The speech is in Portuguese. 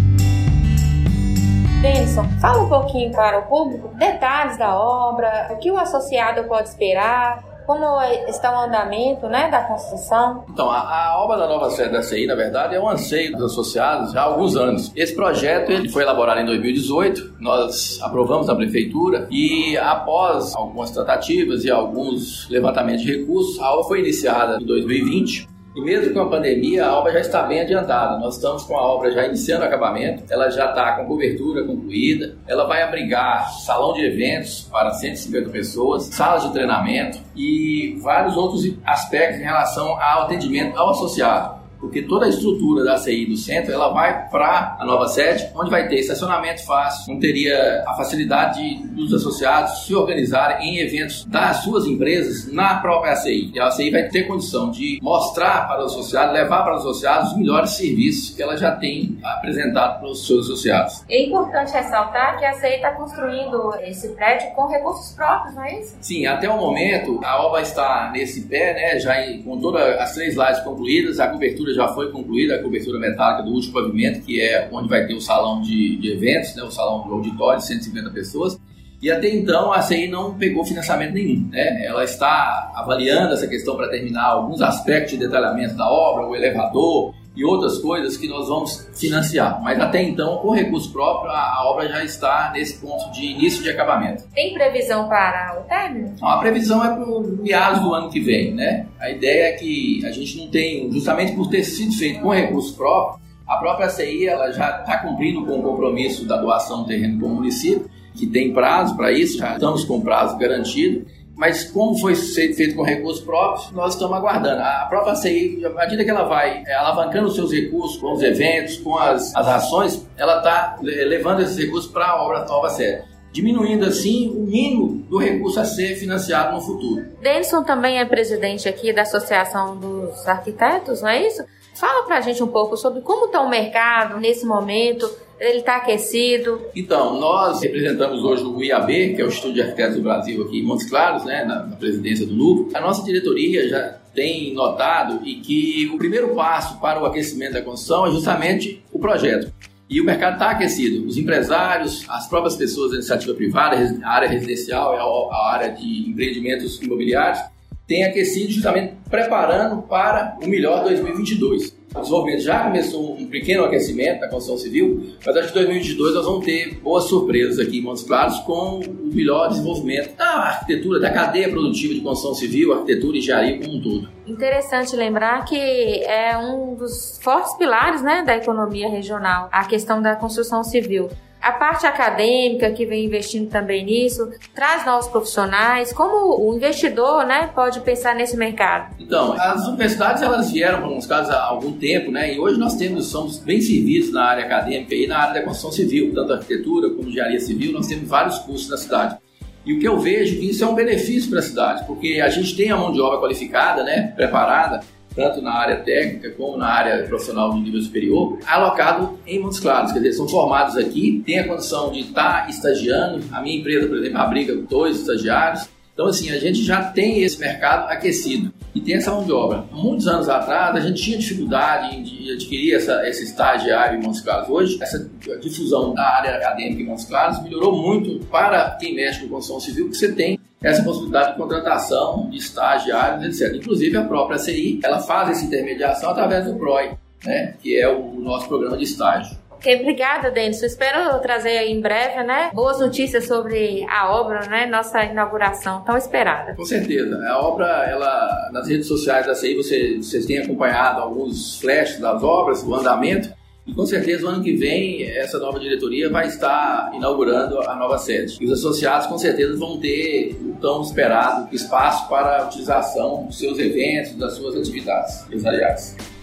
Fala um pouquinho para o público detalhes da obra, o que o associado pode esperar, como está o andamento né, da construção? Então, a, a, obra da nova sede da CI, na verdade, é um anseio dos associados já há alguns anos. Esse projeto ele foi elaborado em 2018, nós aprovamos na prefeitura e após algumas tratativas e alguns levantamentos de recursos, a obra foi iniciada em 2020 e mesmo com a pandemia, a obra já está bem adiantada. Nós estamos com a obra já iniciando o acabamento, ela já está com cobertura concluída, ela vai abrigar salão de eventos para 150 pessoas, salas de treinamento e vários outros aspectos em relação ao atendimento ao associado porque toda a estrutura da CI do centro ela vai para a nova sede, onde vai ter estacionamento fácil, não teria a facilidade dos associados se organizarem em eventos das suas empresas na própria ACI. E a ACI vai ter condição de mostrar para os associados, levar para os associados os melhores serviços que ela já tem apresentado para os seus associados. É importante ressaltar que a ACI está construindo esse prédio com recursos próprios, não é isso? Sim, até o momento a obra está nesse pé, né, já com todas as três lajes concluídas, a cobertura já foi concluída a cobertura metálica do último pavimento, que é onde vai ter o salão de, de eventos, né, o salão do auditório, 150 pessoas. E até então a CI não pegou financiamento nenhum. Né? Ela está avaliando essa questão para terminar alguns aspectos de detalhamento da obra, o elevador, e outras coisas que nós vamos financiar. Mas até então, com recurso próprio, a, a obra já está nesse ponto de início de acabamento. Tem previsão para o término? Não, a previsão é para o meados do ano que vem, né? A ideia é que a gente não tem, justamente por ter sido feito com recurso próprio, a própria CI ela já está cumprindo com o compromisso da doação do terreno com o município, que tem prazo para isso, já estamos com prazo garantido mas como foi feito com recursos próprios, nós estamos aguardando. A própria CI, à medida que ela vai é, alavancando os seus recursos com os eventos, com as, as ações, ela está levando esses recursos para a obra nova sede diminuindo assim o mínimo do recurso a ser financiado no futuro. Denison também é presidente aqui da Associação dos Arquitetos, não é isso? Fala para a gente um pouco sobre como está o mercado nesse momento, ele está aquecido? Então, nós representamos hoje o IAB, que é o Instituto de Arquitetos do Brasil aqui em Montes Claros, né, na, na presidência do NUVO. A nossa diretoria já tem notado e que o primeiro passo para o aquecimento da construção é justamente o projeto. E o mercado está aquecido. Os empresários, as próprias pessoas da iniciativa privada, a área residencial a área de empreendimentos imobiliários têm aquecido justamente preparando para o melhor 2022. Desenvolvimento já começou um pequeno aquecimento da construção civil, mas acho que em 2022 nós vamos ter boas surpresas aqui em Montes Claros com o melhor desenvolvimento da arquitetura, da cadeia produtiva de construção civil, arquitetura e engenharia como um todo. Interessante lembrar que é um dos fortes pilares né, da economia regional, a questão da construção civil. A parte acadêmica que vem investindo também nisso, traz novos profissionais. Como o investidor né, pode pensar nesse mercado? Então, as universidades elas vieram para alguns casos há algum tempo, né? E hoje nós temos, somos bem servidos na área acadêmica e na área da construção civil, tanto arquitetura como engenharia civil, nós temos vários cursos na cidade. E o que eu vejo que isso é um benefício para a cidade, porque a gente tem a mão de obra qualificada, né, preparada, tanto na área técnica como na área profissional de nível superior, alocado em Montes Claros. Quer dizer, são formados aqui, têm a condição de estar estagiando. A minha empresa, por exemplo, abriga dois estagiários. Então, assim, a gente já tem esse mercado aquecido e tem essa mão de obra. Muitos anos atrás, a gente tinha dificuldade de adquirir essa, esse estagiário em Montes Claros. Hoje, essa difusão da área acadêmica em Montes Claros melhorou muito para quem mexe com construção civil, porque você tem essa possibilidade de contratação de estagiários, etc. Inclusive, a própria CI, ela faz essa intermediação através do PROI, né, que é o nosso programa de estágio. Ok, obrigada, Denis. espero trazer em breve, né, boas notícias sobre a obra, né, nossa inauguração tão esperada. Com certeza. A obra, ela, nas redes sociais da CI, você, vocês têm acompanhado alguns flashes das obras, o andamento. E com certeza, o ano que vem, essa nova diretoria vai estar inaugurando a nova sede. E os associados, com certeza, vão ter o tão esperado espaço para a utilização dos seus eventos, das suas atividades empresariais.